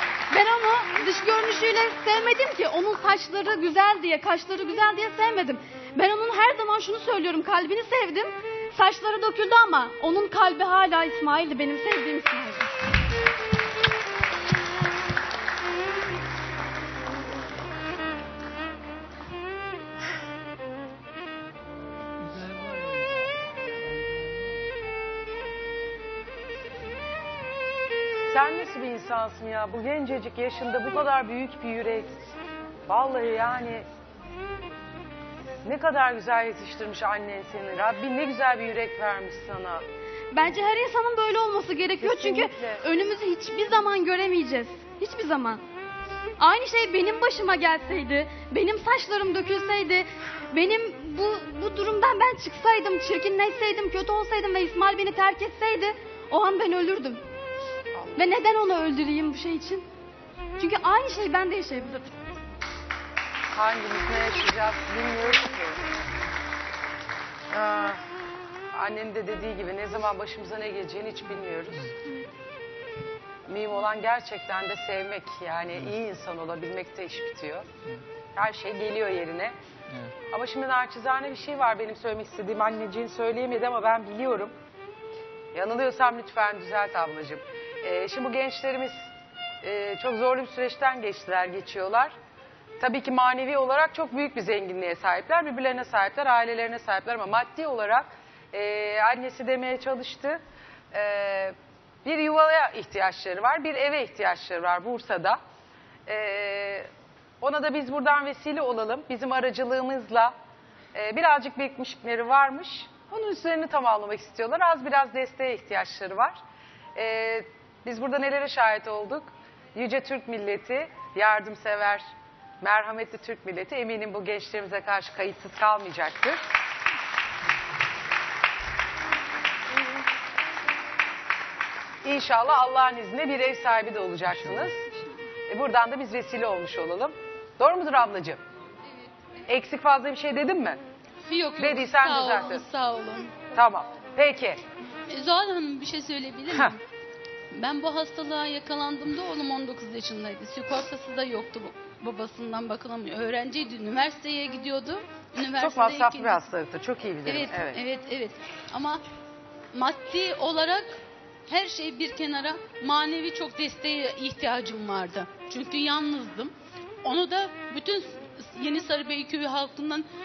ben onu dış görünüşüyle sevmedim ki. Onun saçları güzel diye, kaşları güzel diye sevmedim. Ben onun her zaman şunu söylüyorum, kalbini sevdim. Saçları döküldü ama onun kalbi hala İsmail'di, benim sevdiğim İsmail'di. Sen nasıl bir insansın ya? Bu gencecik yaşında bu kadar büyük bir yürek. Vallahi yani ne kadar güzel yetiştirmiş annen seni. Rabbim ne güzel bir yürek vermiş sana. Bence her insanın böyle olması gerekiyor çünkü Kesinlikle. önümüzü hiçbir zaman göremeyeceğiz. Hiçbir zaman. Aynı şey benim başıma gelseydi, benim saçlarım dökülseydi, benim bu bu durumdan ben çıksaydım, çirkinleşseydim, kötü olsaydım ve İsmail beni terk etseydi, o an ben ölürdüm. Ve neden onu öldüreyim bu şey için? Çünkü aynı şey ben de yaşayabilirdim. Hangimiz ne yaşayacağız bilmiyoruz ki. Aa, annenin de dediği gibi ne zaman başımıza ne geleceğini hiç bilmiyoruz. Mühim olan gerçekten de sevmek yani iyi insan olabilmekte iş bitiyor. Her şey geliyor yerine. Evet. Ama şimdi naçizane bir şey var benim söylemek istediğim. Anneciğin söyleyemedi ama ben biliyorum. Yanılıyorsam lütfen düzelt ablacığım. Ee, şimdi bu gençlerimiz e, çok zorlu bir süreçten geçtiler, geçiyorlar. Tabii ki manevi olarak çok büyük bir zenginliğe sahipler. Birbirlerine sahipler, ailelerine sahipler ama maddi olarak e, annesi demeye çalıştı. E, bir yuvaya ihtiyaçları var, bir eve ihtiyaçları var Bursa'da. E, ona da biz buradan vesile olalım. Bizim aracılığımızla e, birazcık birikmişlikleri varmış. Onun üstlerini tamamlamak istiyorlar. Az biraz desteğe ihtiyaçları var. E, biz burada nelere şahit olduk? Yüce Türk milleti, yardımsever, merhametli Türk milleti eminim bu gençlerimize karşı kayıtsız kalmayacaktır. İnşallah Allah'ın izniyle bir ev sahibi de olacaksınız. E, buradan da biz vesile olmuş olalım. Doğru mudur ablacığım? Eksik fazla bir şey dedim mi? Yok yok. Dediysen sağ düzeltin. olun, sağ olun. Tamam. Peki. E, Zuhal Hanım bir şey söyleyebilir Heh. Ben bu hastalığa yakalandığımda oğlum 19 yaşındaydı. Sigortası da yoktu babasından bakılamıyor. Öğrenciydi, üniversiteye gidiyordu. Üniversitede Çok masraflı ikinci- bir hastalıktır. Çok iyi bilirim. Evet, Evet. evet, evet, Ama maddi olarak her şey bir kenara manevi çok desteğe ihtiyacım vardı. Çünkü yalnızdım. Onu da bütün Yeni Sarıbey Köyü halkından